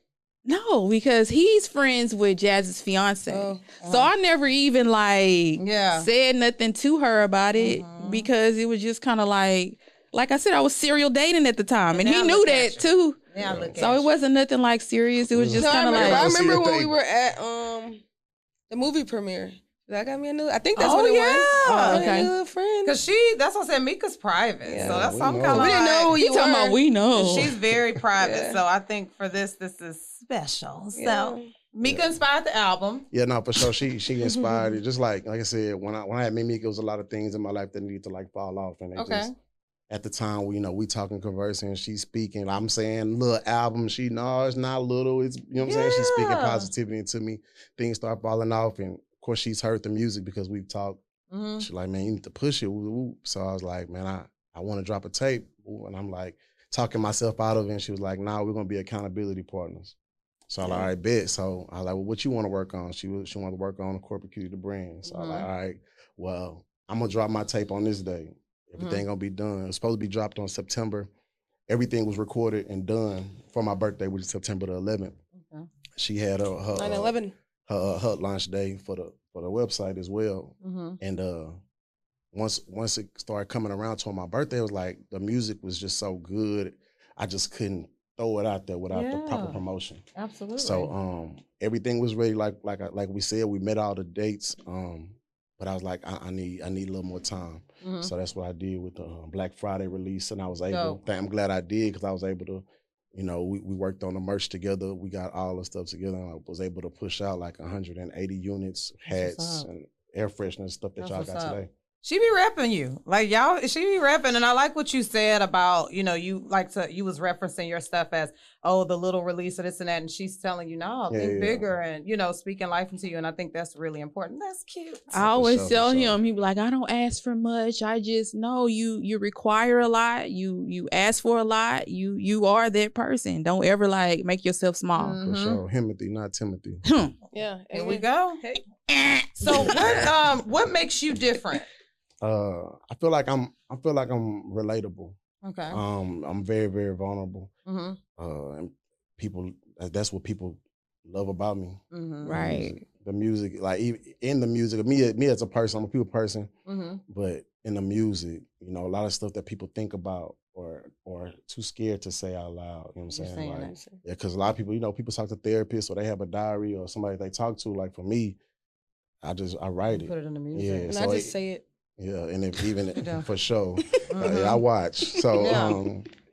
No, because he's friends with Jazz's fiance. Oh, So I never even like Yeah. Mm-hmm. said nothing to her about it because it was just kind of like like I said I was serial dating at the time and now he knew look at that you. too. Yeah, look So at it you. wasn't nothing like serious. It was Mm-hmm. just no, I kind of remember. I like Let's see remember the when we thing. were at um the movie premiere. That got me a new. I think that's Oh, what it yeah. was. Oh, I got okay. a new friend. Because she, that's what I said, Mika's private. Yeah, so that's we why I'm know. kind of We like, didn't know who he you talking about were. we know. She's very private. Yeah. So I think for this, this is special. So Yeah. Mika inspired the album. Yeah, no, for sure. She she inspired it. Just like like I said, when I when I had Mimi, it was a lot of things in my life that needed to like fall off, and they Okay. just at the time we you know we talking conversing, she's speaking. I'm saying little album. She no, it's not little. It's you know what I'm saying. She's speaking Yeah. positivity to me. Things start falling off, and of course she's heard the music because we've talked. Mm. Mhm. She's like, man, you need to push it. woo, woo. So I was like, man, I, I want to drop a tape. Ooh, And I'm like, talking myself out of it. And she was like, nah, we're going to be accountability partners. So I was like, all right, bet. So I was like, well, what you want to work on? She was, she wanted to work on the corporate cutie, the brand. So I was like, Mhm. Mm-hmm. all right, well, I'm going to drop my tape on this day. Mm-hmm. Everything going to be done. It was supposed to be dropped on September. Everything was recorded and done for my birthday, which is September the 11th. Okay. She had her, her, Nine her, eleven. her, uh, her launch day for the, for the website as well. Mhm. And uh once once it started coming around to my birthday, it was like the music was just so good. I just couldn't throw it out there without the proper Yeah. promotion. Absolutely. So um everything was ready like like I- like we said, we met all the dates. Um but I was like, I, I need I need a little more time. Mhm. So that's what I did with the um, Black Friday release, and I was able. Dope. I'm glad I did because I was able to, you know, we, we worked on the merch together. We got all the stuff together. And I was able to push out like 180 units, That's what's hats, up. and air fresheners stuff that That's y'all what's got up. today. She be repping you. Like y'all she be repping and I like what you said about, you know, you like to you was referencing your stuff as, oh, the little release of this and that and she's telling you, no, Yeah, think yeah, yeah. bigger and you know, speaking life into you. And I think that's really important. That's cute. I always sure, for tell sure. him, he be like, I don't ask for much. I just know you you require a lot. You you ask for a lot. You you are that person. Don't ever like make yourself small. For Mhm. sure, Timothy, not Timothy. Mm. Yeah. Here we go. Hey. Hmm. So what um what makes you different? Uh, I feel like I'm. I feel like I'm relatable. Okay. Um, I'm very, very vulnerable. hmm Uh, and people. That's what people love about me. hmm the Right. music. The music, like even in the music, me me as a person, I'm a people person, hmm but in the music, you know, a lot of stuff that people think about or or too scared to say out loud. You know what I'm You're saying? saying like, that. Yeah, because a lot of people, you know, people talk to therapists or they have a diary or somebody they talk to. Like for me, I just I write You it. put it in the music. Yeah, And so I it- just say it. yeah, and if even Yeah. for sure, Mhm. Uh, I watch. So Yeah. um,